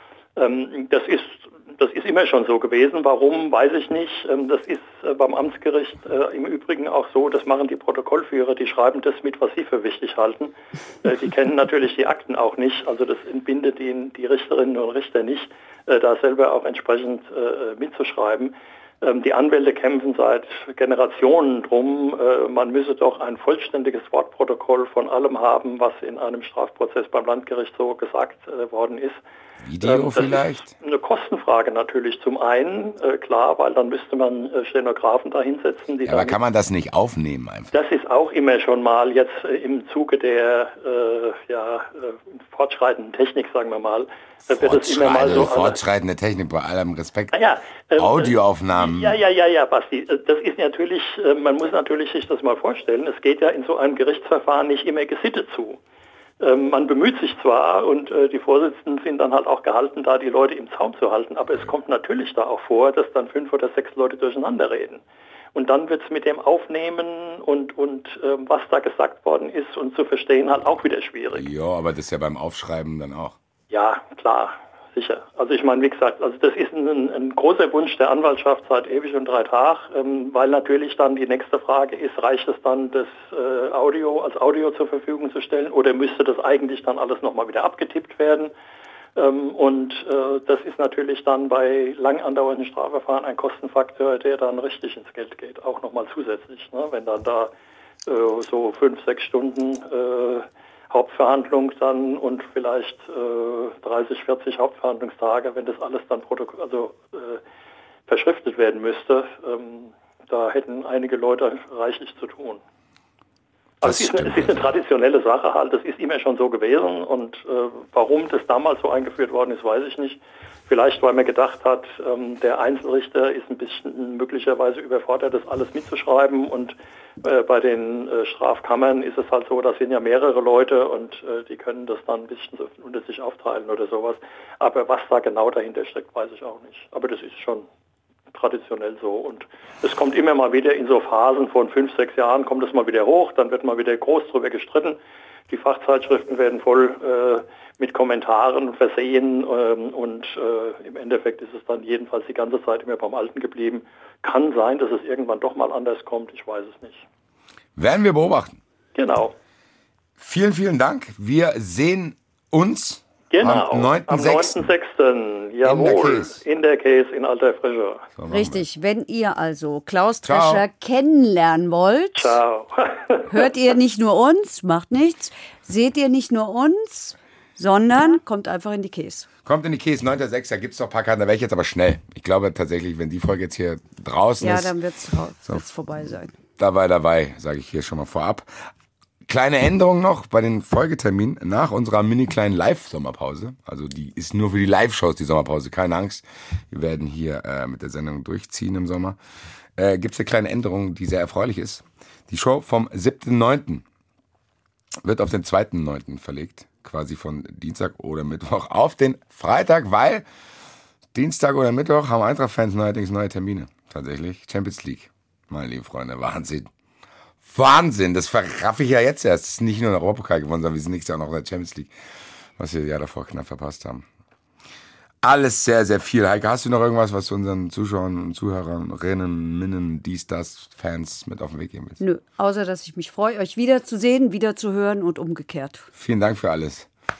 Ähm, das, ist, das ist immer schon so gewesen. Warum, weiß ich nicht. Ähm, das ist äh, beim Amtsgericht äh, im Übrigen auch so, das machen die Protokollführer, die schreiben das mit, was sie für wichtig halten. Äh, die kennen natürlich die Akten auch nicht, also das entbindet die, die Richterinnen und Richter nicht, äh, da selber auch entsprechend äh, mitzuschreiben. Ähm, die Anwälte kämpfen seit Generationen drum, äh, man müsse doch ein vollständiges Wortprotokoll von allem haben, was in einem Strafprozess beim Landgericht so gesagt äh, worden ist. Video ähm, vielleicht? eine Kostenfrage natürlich zum einen, äh, klar, weil dann müsste man Stenografen da hinsetzen. Ja, aber kann man das nicht aufnehmen einfach? Das ist auch immer schon mal jetzt im Zuge der äh, ja, fortschreitenden Technik, sagen wir mal, immer mal so. Fortschreitende Technik, bei allem Respekt. Ah, ja, ähm, Audioaufnahmen. Ja, ja, ja, ja, Basti. Äh, das ist natürlich, äh, man muss natürlich sich das mal vorstellen. Es geht ja in so einem Gerichtsverfahren nicht immer gesittet zu. Ähm, man bemüht sich zwar und äh, die Vorsitzenden sind dann halt auch gehalten, da die Leute im Zaum zu halten, aber es kommt natürlich da auch vor, dass dann fünf oder sechs Leute durcheinander reden. Und dann wird es mit dem Aufnehmen und, und äh, was da gesagt worden ist und zu verstehen halt auch wieder schwierig. Ja, aber das ist ja beim Aufschreiben dann auch. Ja, klar, sicher. Also ich meine, wie gesagt, also das ist ein, ein großer Wunsch der Anwaltschaft seit ewig und drei Tagen, ähm, weil natürlich dann die nächste Frage ist, reicht es dann, das äh, Audio als Audio zur Verfügung zu stellen oder müsste das eigentlich dann alles nochmal wieder abgetippt werden? Ähm, und äh, das ist natürlich dann bei lang andauernden Strafverfahren ein Kostenfaktor, der dann richtig ins Geld geht, auch nochmal zusätzlich. Ne? Wenn dann da äh, so fünf, sechs Stunden äh, Hauptverhandlung dann und vielleicht äh, 30, 40 Hauptverhandlungstage, wenn das alles dann Protokoll, also äh, verschriftet werden müsste, ähm, da hätten einige Leute reichlich zu tun. Also es ist, eine, es ist, eine, traditionelle Sache halt, das ist immer schon so gewesen und äh, warum das damals so eingeführt worden ist, weiß ich nicht. Vielleicht, weil man gedacht hat, ähm, der Einzelrichter ist ein bisschen möglicherweise überfordert, das alles mitzuschreiben. Und äh, bei den äh, Strafkammern ist es halt so, da sind ja mehrere Leute und äh, die können das dann ein bisschen unter sich aufteilen oder sowas. Aber was da genau dahinter steckt, weiß ich auch nicht. Aber das ist schon traditionell so. Und es kommt immer mal wieder in so Phasen von fünf, sechs Jahren, kommt es mal wieder hoch, dann wird mal wieder groß drüber gestritten. Die Fachzeitschriften werden voll äh, mit Kommentaren versehen ähm, und äh, im Endeffekt ist es dann jedenfalls die ganze Zeit immer beim Alten geblieben. Kann sein, dass es irgendwann doch mal anders kommt, ich weiß es nicht. Werden wir beobachten. Genau. Vielen, vielen Dank. Wir sehen uns Genau, Am 9.6. am 9.6. Jawohl, Case. in der Case in alter Frische. So, Richtig, wenn ihr also Klaus Ciao. Drescher kennenlernen wollt, Ciao. hört ihr nicht nur uns, macht nichts, seht ihr nicht nur uns, sondern kommt einfach in die Käse. Kommt in die Käse, 9.6. Da gibt es noch ein paar Karten. Da wäre ich jetzt aber schnell. Ich glaube tatsächlich, wenn die Folge jetzt hier draußen Ja, ist, dann wird es vorbei sein. dabei, dabei, sage ich hier schon mal vorab. Kleine Änderung noch bei den Folgeterminen nach unserer mini kleinen Live-Sommerpause. Also die ist nur für die Live-Shows, die Sommerpause. Keine Angst. Wir werden hier äh, mit der Sendung durchziehen im Sommer. Äh, Gibt es eine kleine Änderung, die sehr erfreulich ist. Die Show vom 7.9. wird auf den 2.9. verlegt. Quasi von Dienstag oder Mittwoch auf den Freitag, weil Dienstag oder Mittwoch haben Eintracht-Fans neuerdings neue Termine. Tatsächlich. Champions League. Meine lieben Freunde, Wahnsinn. Wahnsinn, das verraffe ich ja jetzt erst. Es ist nicht nur in der Europapokal gewonnen, sondern wir sind nächstes Jahr auch noch in der Champions League, was wir Jahr davor knapp verpasst haben. Alles sehr, sehr viel. Heike, hast du noch irgendwas, was du unseren Zuschauern und Zuhörerinnen, Minnen, dies, das, Fans mit auf den Weg geben willst? Nö, außer dass ich mich freue, euch wiederzusehen, wiederzuhören und umgekehrt. Vielen Dank für alles.